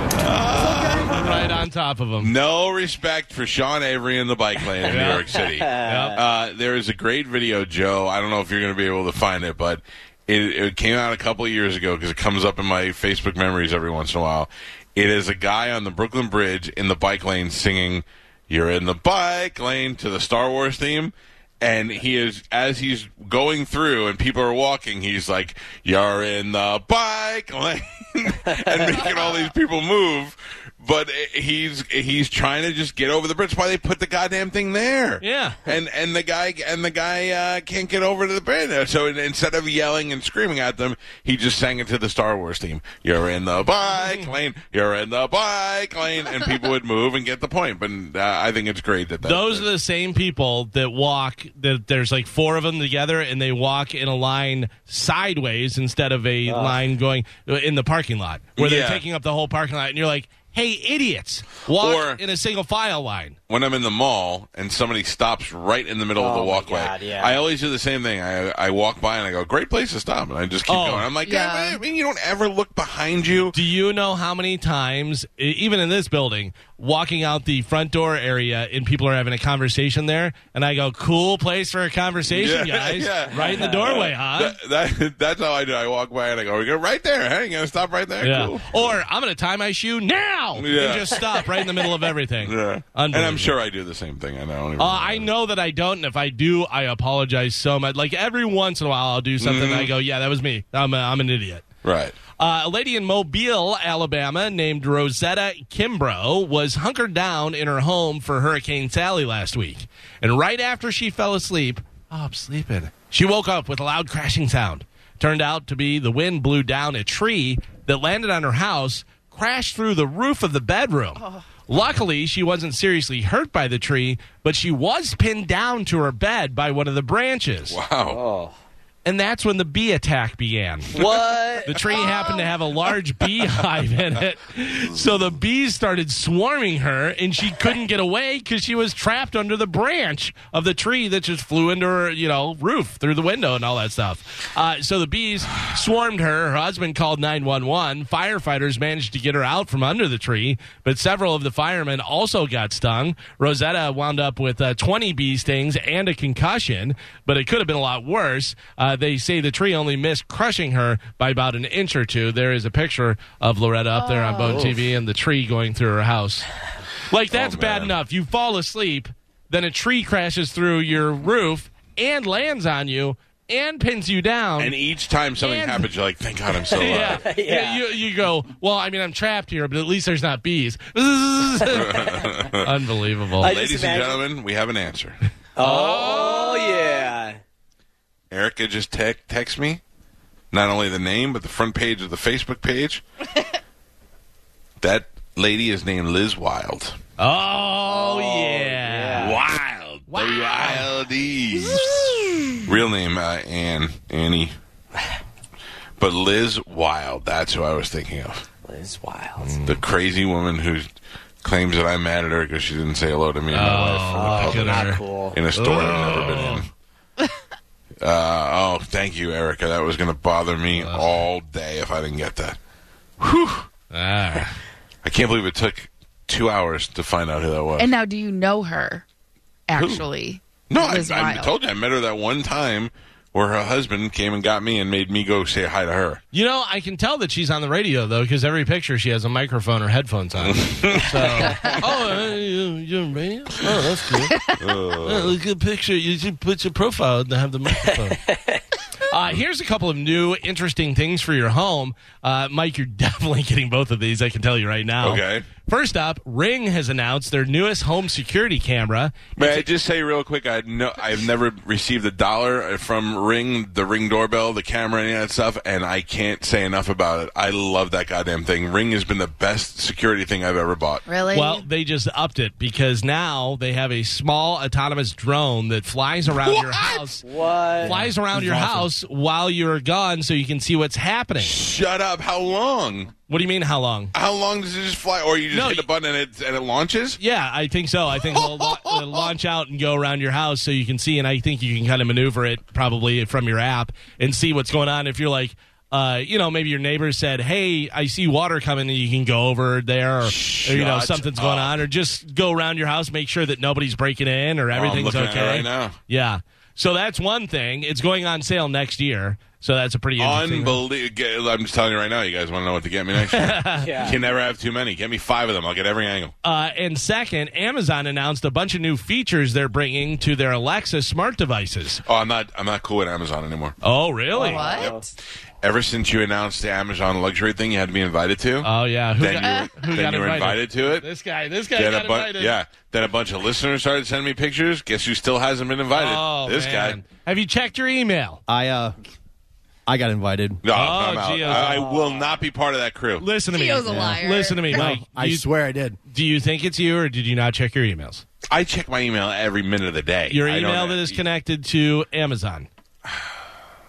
right on top of him. No respect for Sean Avery in the bike lane in New York City. Uh, there is a great video, Joe. I don't know if you're going to be able to find it, but it, it came out a couple of years ago because it comes up in my Facebook memories every once in a while. It is a guy on the Brooklyn Bridge in the bike lane singing "You're in the bike lane" to the Star Wars theme. And he is as he's going through, and people are walking. He's like, "You're in the bike lane," and making all these people move. But eh, he's he's trying to just get over the bridge. That's Why they put the goddamn thing there? Yeah. and and the guy and the guy uh, can't get over to the band. So in- instead of yelling and screaming at them, he just sang it to the Star Wars theme. You're in the bike lane. You're in the bike lane, and people would move and get the point. But uh, I think it's great that, that Those are the same people that walk. That there's like four of them together, and they walk in a line sideways instead of a line going in the parking lot, where they're Yeah. taking up the whole parking lot. And you're like, "Hey, idiots! Walk Or- in a single file line." when I'm in the mall and somebody stops right in the middle of Oh, the my walkway. God, yeah. I always do the same thing. I I walk by and I go, "Great place to stop," and I just keep Oh, going. I'm like, yeah. "God, I mean, you don't ever look behind you." Do you know how many times, e- even in this building, walking out the front door area and people are having a conversation there, and I go, "Cool place for a conversation, Yeah, guys! yeah. Right in the doorway, huh?" That, that- that's how I do. I walk by and I go, "We go right there. Hey, you gonna stop right there?" Yeah. Cool. Or I'm going to tie my shoe now Yeah. and just stop right in the middle of everything. Yeah. And Unbelievable. I'm sure I do the same thing. I don't even Uh, I know that I don't, and if I do, I apologize so much. Like every once in a while, I'll do something Mm-hmm. and I go, "Yeah, that was me. I'm a, I'm an idiot." Right. Uh, a lady in Mobile, Alabama, named Rosetta Kimbrough, was hunkered down in her home for Hurricane Sally last week. And right after she fell asleep, oh, I'm sleeping. She woke up with a loud crashing sound. Turned out to be the wind blew down a tree that landed on her house, crashed through the roof of the bedroom. Luckily, she wasn't seriously hurt by the tree, but she was pinned down to her bed by one of the branches. Wow. and that's when the bee attack began. What? The tree happened to have a large beehive in it. So the bees started swarming her, and she couldn't get away because she was trapped under the branch of the tree that just flew into her, you know, roof through the window and all that stuff. Uh, so the bees swarmed her. Her husband called 911. Firefighters managed to get her out from under the tree, but several of the firemen also got stung. Rosetta wound up with uh, 20 bee stings and a concussion, but it could have been a lot worse. Uh, they say the tree only missed crushing her by about an inch or two. There is a picture of Loretta up there on Bone TV and the tree going through her house. Like, that's bad enough. You fall asleep, then a tree crashes through your roof and lands on you and pins you down. And each time something And- happens, you're like, thank God I'm still alive. yeah. yeah. You, you go, well, I mean, I'm trapped here, but at least there's not bees. Unbelievable. I- just Ladies and imagine- gentlemen, we have an answer. Oh yeah. Erica just te- texted me not only the name, but the front page of the Facebook page. that lady is named Liz Wild. oh, yeah. Wild. Wildies. Real name, uh, Ann. Annie. But Liz Wild, that's who I was thinking of. Liz Wild. The crazy woman who claims that I'm mad at her because she didn't say hello to me and my wife look in, the at public, her. Cool. in a store I've never been in. Uh, oh, thank you, Erica. That was going to bother me all day if I didn't get that. Ah. I can't believe it took two hours to find out who that was. And now, do you know her? Actually, No, I, Liz I Wild. told you I met her that one time where her husband came and got me and made me go say hi to her. You know, I can tell that she's on the radio, though, because every picture she has a microphone or headphones on. so, oh, uh, you- you're on radio? Oh, that's cool. Oh, look at the picture. You should put your profile and have the microphone. Uh, here's a couple of new interesting things for your home. Uh, Mike, you're definitely getting both of these, I can tell you right now. Okay. First up, Ring has announced their newest home security camera. May I just say real quick? I no, I've never received a dollar uh, from Ring, the Ring doorbell, the camera, any of that stuff, and I can't say enough about it. I love that goddamn thing. Ring has been the best security thing I've ever bought. really? Well, they just upped it because now they have a small autonomous drone that flies around your house. What? Flies around your house while you're gone so you can see what's happening. Shut up! How long? What do you mean, how long? How long does it just fly? Or you just No, hit a you- button and it and it launches? Yeah, I think so. I think it'll, la- it'll launch out and go around your house so you can see, and I think you can kind of maneuver it probably from your app and see what's going on. If you're like, uh, you know, maybe your neighbor said, "Hey, I see water coming," and you can go over there, or, or, you know, Shut something's going up. on, or just go around your house, make sure that nobody's breaking in or Oh, I'm everything's looking at it okay. right now. Yeah, so that's one thing. It's going on sale next year, so that's a pretty interesting Unbelievable! I'm just telling you right now. You guys want to know what to get me next year? Yeah. Can never have too many. Get me five of them. I'll get every angle. Uh, and second, Amazon announced a bunch of new features they're bringing to their Alexa smart devices. Oh, I'm not. I'm not cool with Amazon anymore. Oh, really? what? Ever since you announced the Amazon luxury thing, you had to be invited to. Oh yeah. Who then got, you, who then got you were invited to it. This guy. This guy then got a bu- invited. yeah. Then a bunch of listeners started sending me pictures. Guess who still hasn't been invited? Oh, this man. guy. Have you checked your email? I uh, I got invited. No, Oh, I'm out. Gio's I, I will not be part of that crew. Listen to me. Gio's a liar. Listen to me, Mike. I you, swear I did. do you think it's you, or did you not check your emails? I check my email every minute of the day. Your I don't- e- email that is connected to Amazon.